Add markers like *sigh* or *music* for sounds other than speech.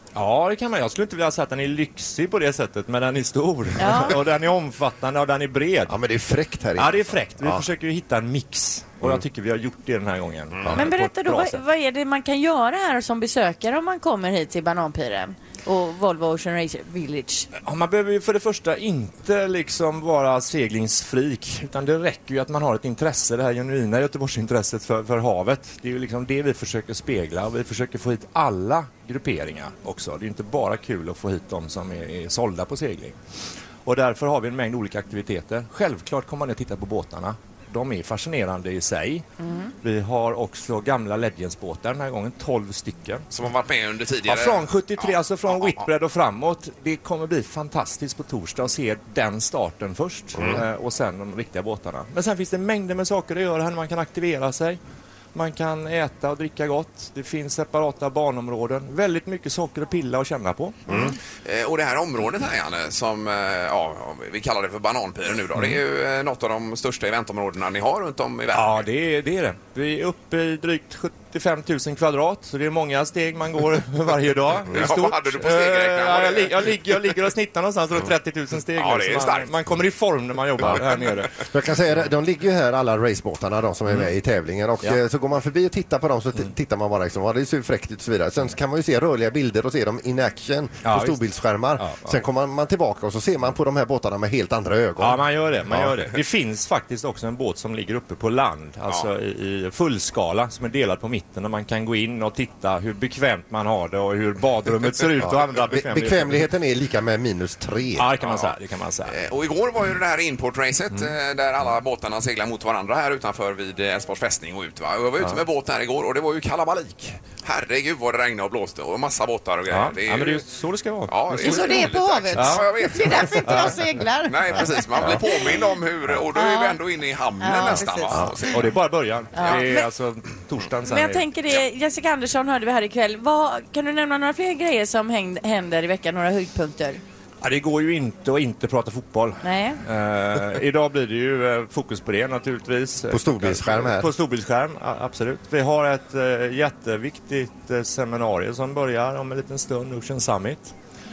Ja, det kan man. Jag skulle inte vilja säga att den är lyxig på det sättet, men den är stor. Ja. *laughs* och den är omfattande och den är bred. Ja, men det är fräckt här Ja, det är fräckt. Vi liksom. Ja. försöker ju hitta en mix och jag tycker vi har gjort det den här gången. Ja, på Men ett berätta då, bra vad, sätt. vad är det man kan göra här som besökare om man kommer hit till Bananpiren och Volvo Ocean Racer Village? Ja, man behöver ju för det första inte liksom vara seglingsfreak utan det räcker ju att man har ett intresse, det här genuina Göteborgsintresset för, för havet. Det är ju liksom det vi försöker spegla och vi försöker få hit alla grupperingar också. Det är ju inte bara kul att få hit de som är, är sålda på segling. Och därför har vi en mängd olika aktiviteter. Självklart kommer man ner och titta på båtarna. De är fascinerande i sig. Vi har också gamla Legends-båtar den här gången, 12 stycken. Som har varit med under Ja, tidigare... från 73, alltså från Whitbread och framåt. Det kommer bli fantastiskt på torsdag att se den starten först Mm. eh, och sen de riktiga båtarna. Men sen finns det mängder med saker att göra här. Man kan aktivera sig, man kan äta och dricka gott. Det finns separata barnområden. Väldigt mycket saker att pilla och känna på. Eh, Och det här området här Janne, som eh, ja, vi kallar det för bananpiren nu då. Det är ju eh, något av de största eventområdena ni har runt om i världen. Ja, det är, det är det. Vi är uppe i drygt 75 000 kvadrat, så det är många steg man går *laughs* varje dag. Det är Ja, vad hade du på stegräknaren? Eh, Var ja, det- jag, lig- jag, ligger, jag ligger och snittar någonstans runt 30 000 steg Ja, nu, det är så starkt. man, man kommer i form när man jobbar här nere. Jag kan säga det, de ligger ju här alla racebåtarna de som är med i tävlingen och Mm. Ja. Mm. eh, så går man förbi och tittar på dem så t- tittar man bara liksom, vad det ser ju fräckt ut och så vidare. Sen så kan man ju se rörliga bilder och se dem in action Ja, på visst. storbildsskärmar. Ja, ja. Sen kommer man tillbaka och så ser man på de här båtarna med helt andra ögon. Ja, man gör det. Man Ja. gör det. det finns faktiskt också en båt som ligger uppe på land, alltså Ja. i, i fullskala, som är delad på mitten och man kan gå in och titta hur bekvämt man har det och hur badrummet ser *laughs* ut och andra Be- bekvämligheter. bekvämligheten är lika med minus tre. Ja, det kan man säga. Det kan man säga. Eh, Och igår var ju det här importracet Mm. eh, där alla båtarna seglar mot varandra här utanför vid eh, Älvsborgs fästning och ut. Va? Och jag var ute med båt här igår och det var ju kalabalik. Herregud vad det regnade och blåste och massa båtar och grejer. Ja, är ja, men det är ju- ju så det ska vara. Ja, Det är så det är på roligt, havet. faktiskt. Ja, jag Det vet. är därför inte jag seglar. Nej, precis. Man blir påmind om hur... Och då är vi ändå inne i hamnen Ja, nästan. precis. Va? Och så- Och det är bara början. Det är Men- alltså torsdagen sen. Men jag är- tänker det, Jessica Andersson hörde vi här ikväll. Vad, kan du nämna några fler grejer som häng- händer i veckan? Några höjdpunkter? Ja, det går ju inte att inte prata fotboll. Nej. Eh, idag blir det ju eh, fokus på det naturligtvis. På storbildsskärm här. På storbildsskärm, a- absolut. Vi har ett eh, jätteviktigt eh, seminarium som börjar om en liten stund, Ocean Summit.